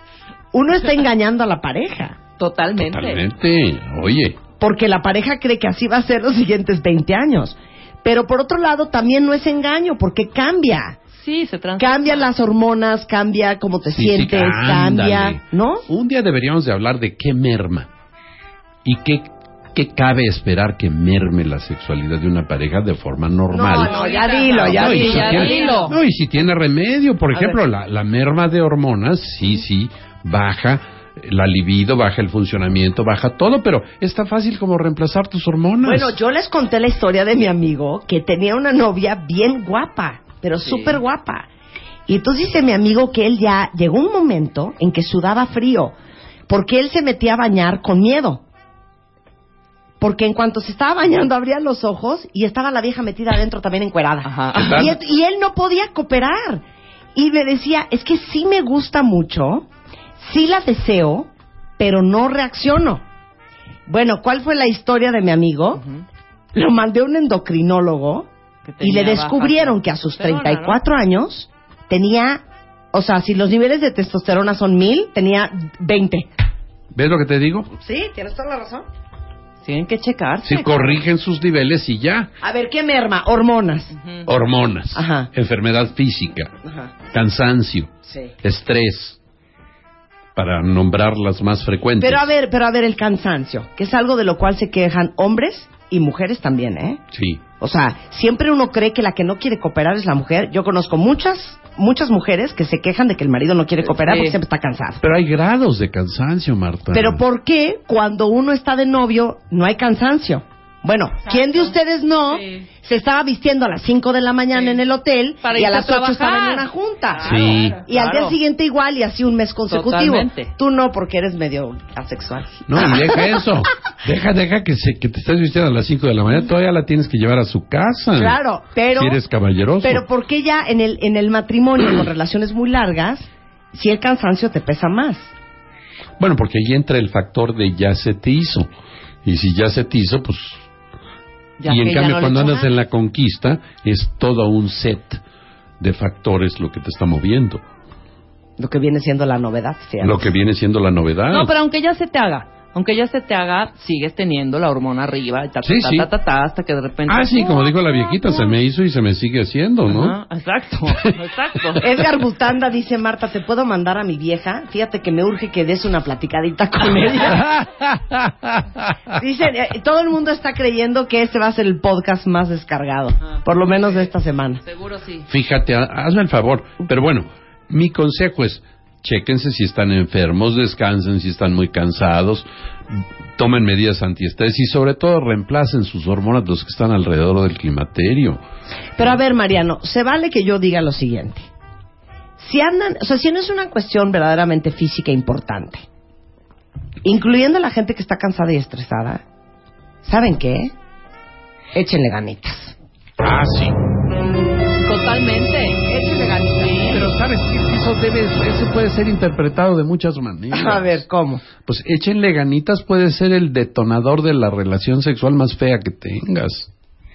uno está engañando a la pareja. Totalmente. Totalmente. Oye, porque la pareja cree que así va a ser los siguientes 20 años. Pero por otro lado, también no es engaño, porque cambia. Sí, se transforma. Cambian las hormonas, cambia cómo te sí, sí, sientes, ándale. cambia, ¿no? Un día deberíamos de hablar de qué merma y qué, qué cabe esperar que merme la sexualidad de una pareja de forma normal. No, no, ya dilo, ya Ah, No, y dilo. si ya tiene- dilo. no, y si tiene remedio, por ejemplo, la, la merma de hormonas, sí, sí, baja la libido, baja el funcionamiento, baja todo, pero es tan fácil como reemplazar tus hormonas. Bueno, yo les conté la historia de mi amigo que tenía una novia bien guapa, pero súper guapa. Y entonces dice mi amigo que él ya llegó un momento en que sudaba frío, porque él se metía a bañar con miedo. Porque en cuanto se estaba bañando abría los ojos y estaba la vieja metida adentro también encuerada. Ajá. Ajá. Y, él- y él no podía cooperar. Y me decía, es que sí me gusta mucho, sí la deseo, pero no reacciono. Bueno, ¿cuál fue la historia de mi amigo? Ujú. Lo mandé a un endocrinólogo Que tenía y le baja descubrieron que a sus testosterona, 34 años tenía, o sea, si los niveles de testosterona son mil, tenía 20. ¿Ves lo que te digo? Sí, tienes toda la razón. ¿no? Tienen que checarse. Si corrigen sus niveles y ya. A ver, ¿qué merma? Hormonas. Ujú. Hormonas, Ajá. enfermedad física, cansancio, Sí. estrés, para nombrar las más frecuentes. Pero a ver, pero a ver el cansancio, que es algo de lo cual se quejan hombres y mujeres también, ¿eh? Sí. O sea, siempre uno cree que la que no quiere cooperar es la mujer. Yo conozco muchas, muchas mujeres que se quejan de que el marido no quiere cooperar Sí. porque siempre está cansado. Pero hay grados de cansancio, Marta. Pero ¿por qué cuando uno está de novio no hay cansancio? Bueno, ¿quién de ustedes no Sí. se estaba vistiendo a las 5 de la mañana Sí. en el hotel Para y a irse a las 8 estaba en trabajar. una junta? Sí. Y al día Claro. siguiente igual y así un mes consecutivo. Totalmente. Tú no porque eres medio asexual. No, y deja eso. Deja, deja que, se, que te estés vistiendo a las 5 de la mañana. Todavía la tienes que llevar a su casa. Claro, pero Mm. Si eres caballeroso. pero ¿por qué ya en el en el matrimonio con relaciones muy largas si el cansancio te pesa más? Bueno, porque ahí entra el factor de ya se te hizo. Y si ya se te hizo, pues... Ya y en que ya cambio, no le cuando echó andas en la conquista, es todo un set de factores lo que te está moviendo. Lo que viene siendo la novedad, fíjate. Lo que viene siendo la novedad. No, pero aunque ya se te haga, aunque ya se te haga, sigues teniendo la hormona arriba, y ta, ta, Sí, ta, sí. ta, ta, ta, hasta que de repente. Ah, sí, como dijo la viejita, se me hizo y se me sigue haciendo, ¿no? Ajá, exacto, exacto. Edgar Butanda dice, Marta, ¿te puedo mandar a mi vieja? Fíjate que me urge que des una platicadita con ella. Dice, eh, todo el mundo está creyendo que este va a ser el podcast más descargado, Ah. por lo menos de esta semana. Seguro sí. Fíjate, ha- hazme el favor. Pero bueno, mi consejo es, chéquense si están enfermos, descansen si están muy cansados, tomen medidas antiestrés y sobre todo reemplacen sus hormonas los que están alrededor del climaterio. Pero a ver, Mariano, se vale que yo diga lo siguiente. Si andan, o sea, si no es una cuestión verdaderamente física importante, incluyendo a la gente que está cansada y estresada, ¿saben qué? Échenle ganitas. Ah, sí. Totalmente. Pero sabes que eso debe, eso puede ser interpretado de muchas maneras. A ver, ¿cómo? Pues échenle ganitas puede ser el detonador de la relación sexual más fea que tengas.